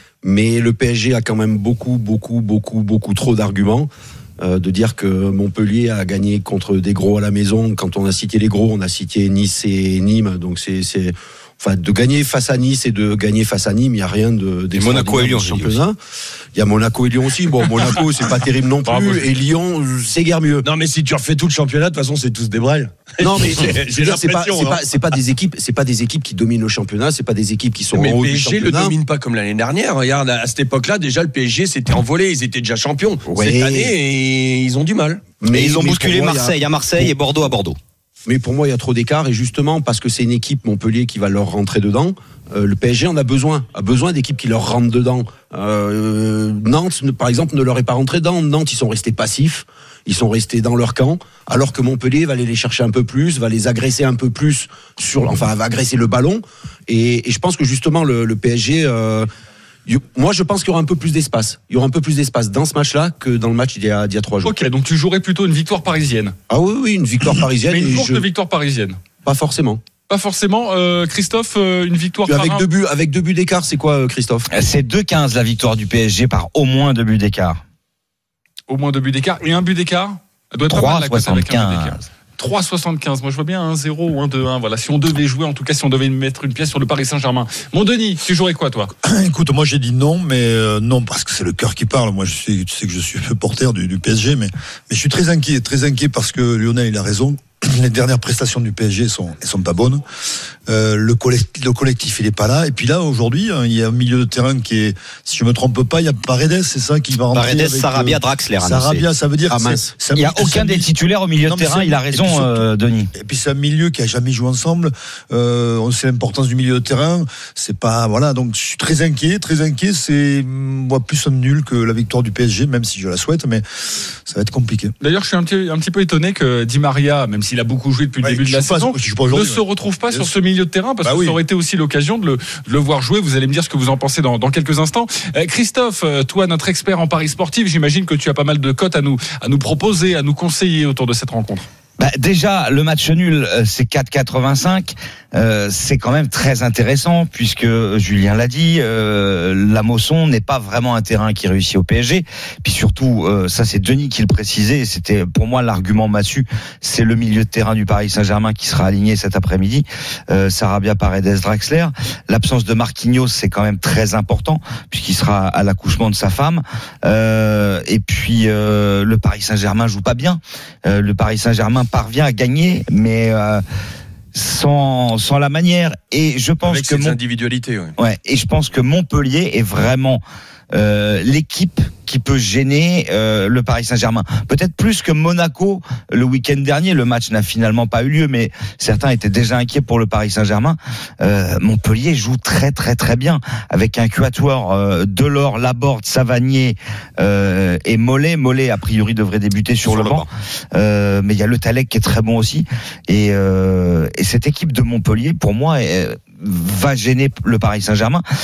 mais le PSG a quand même beaucoup, beaucoup, beaucoup, beaucoup trop d'arguments. Euh, de dire que Montpellier a gagné contre des gros à la maison. Quand on a cité les gros, on a cité Nice et Nîmes. Donc c'est, enfin, de gagner face à Nice et de gagner face à Nîmes, il n'y a rien de. Et Monaco et Lyon, le championnat. Il y a Monaco et Lyon aussi. Bon, Monaco, c'est pas terrible non Bravo. plus. Et Lyon, c'est guère mieux. Non, mais si tu refais tout le championnat, de toute façon, c'est tous des brels. Non, mais c'est pas, c'est hein. pas, c'est pas des équipes, c'est pas des équipes qui dominent le championnat, c'est pas des équipes qui sont Mais en haut du PSG le championnat. domine pas comme l'année dernière. Regarde, à cette époque-là, déjà, le PSG s'était envolé. Ils étaient déjà champions. Ouais. Cette année, et ils ont du mal. Mais ils ont mais bousculé moi, a- Marseille à Marseille et Bordeaux à Bordeaux. Mais pour moi, il y a trop d'écart et justement parce que c'est une équipe Montpellier qui va leur rentrer dedans. euh, le PSG en a besoin, a besoin d'équipes qui leur rentrent dedans. Euh, Nantes, par exemple, ne leur est pas rentré dedans. Nantes, ils sont restés passifs, ils sont restés dans leur camp, alors que Montpellier va aller les chercher un peu plus, va les agresser un peu plus sur, enfin, va agresser le ballon. Et, je pense que justement le, PSG. euh, moi, je pense qu'il y aura un peu plus d'espace. Il y aura un peu plus d'espace dans ce match-là que dans le match d'il y a, d'il y a trois jours. Ok, donc tu jouerais plutôt une victoire parisienne. Ah oui, oui, une victoire parisienne. Mais une courte je- victoire parisienne. Pas forcément. Pas forcément. Euh, Christophe, euh, une victoire par Avec deux buts, avec deux buts d'écart, c'est quoi, euh, Christophe? C'est 2,15 la victoire du PSG par au moins deux buts d'écart. Au moins deux buts d'écart. Et un but d'écart? Elle doit être pas mal, la cote avec un but d'écart. 3,75. 3,75. Moi, je vois bien un 0 ou un 2-1. Voilà, si on devait jouer, en tout cas, si on devait mettre une pièce sur le Paris Saint-Germain. Mon Denis, tu jouerais quoi, toi? Écoute, moi j'ai dit non, mais euh, non parce que c'est le cœur qui parle. Moi, je suis, tu sais que je suis supporter du, du PSG, mais je suis très inquiet, très inquiet parce que Lionel il a raison. Les dernières prestations du PSG sont, elles sont pas bonnes. Euh, le, collectif, le collectif, il est pas là. Et puis là, aujourd'hui, hein, il y a un milieu de terrain qui est, si je me trompe pas, il y a Paredes, c'est ça qui va rentrer. Paredes, avec, euh, Sarabia, Draxler. Sarabia, ça veut dire. Ah, mince. Il n'y a aucun un des milieu- titulaires au milieu Non, de terrain. Il a et puis raison, euh, Denis. Et puis c'est un milieu qui a jamais joué ensemble. Euh, on sait l'importance du milieu de terrain. C'est pas voilà. Donc je suis très inquiet, très inquiet. C'est moi plus un nul que la victoire du PSG, même si je la souhaite, mais ça va être compliqué. D'ailleurs, je suis un petit, un petit peu étonné que Di Maria, même s'il a beaucoup joué depuis le début de la saison, pas ne se retrouve pas sur ce milieu de terrain parce Bah que oui. ça aurait été aussi l'occasion de le, de le voir jouer. Vous allez me dire ce que vous en pensez dans, dans quelques instants. Euh, Christophe, euh, toi, notre expert en paris sportif, j'imagine que tu as pas mal de cotes à nous, à nous proposer, à nous conseiller autour de cette rencontre. Bah, déjà, le match nul, euh, c'est 4,85. Euh, c'est quand même très intéressant puisque Julien l'a dit, euh, la Mosson n'est pas vraiment un terrain qui réussit au PSG. Puis surtout, euh, ça c'est Denis qui le précisait. C'était pour moi l'argument massu. C'est le milieu de terrain du Paris Saint-Germain qui sera aligné cet après-midi. Euh, Sarabia, Paredes, Draxler. L'absence de Marquinhos, c'est quand même très important puisqu'il sera à l'accouchement de sa femme. Euh, et puis le Paris Saint-Germain joue pas bien. Le Paris Saint-Germain parvient à gagner, mais euh, sans, sans la manière. Et je pense Avec que mon- ouais. Ouais, et je pense que Montpellier est vraiment euh, l'équipe qui peut gêner euh, le Paris Saint-Germain. Peut-être plus que Monaco le week-end dernier. Le match n'a finalement pas eu lieu, mais certains étaient déjà inquiets pour le Paris Saint-Germain. Euh, Montpellier joue très très très bien avec un quatuor euh, Delors, Laborde, Savanier euh, et Mollet. Mollet a priori devrait débuter sur, le, banc, Euh, mais il y a le Talek qui est très bon aussi. Et, euh, et cette équipe de Montpellier, pour moi, est- va gêner le Paris Saint-Germain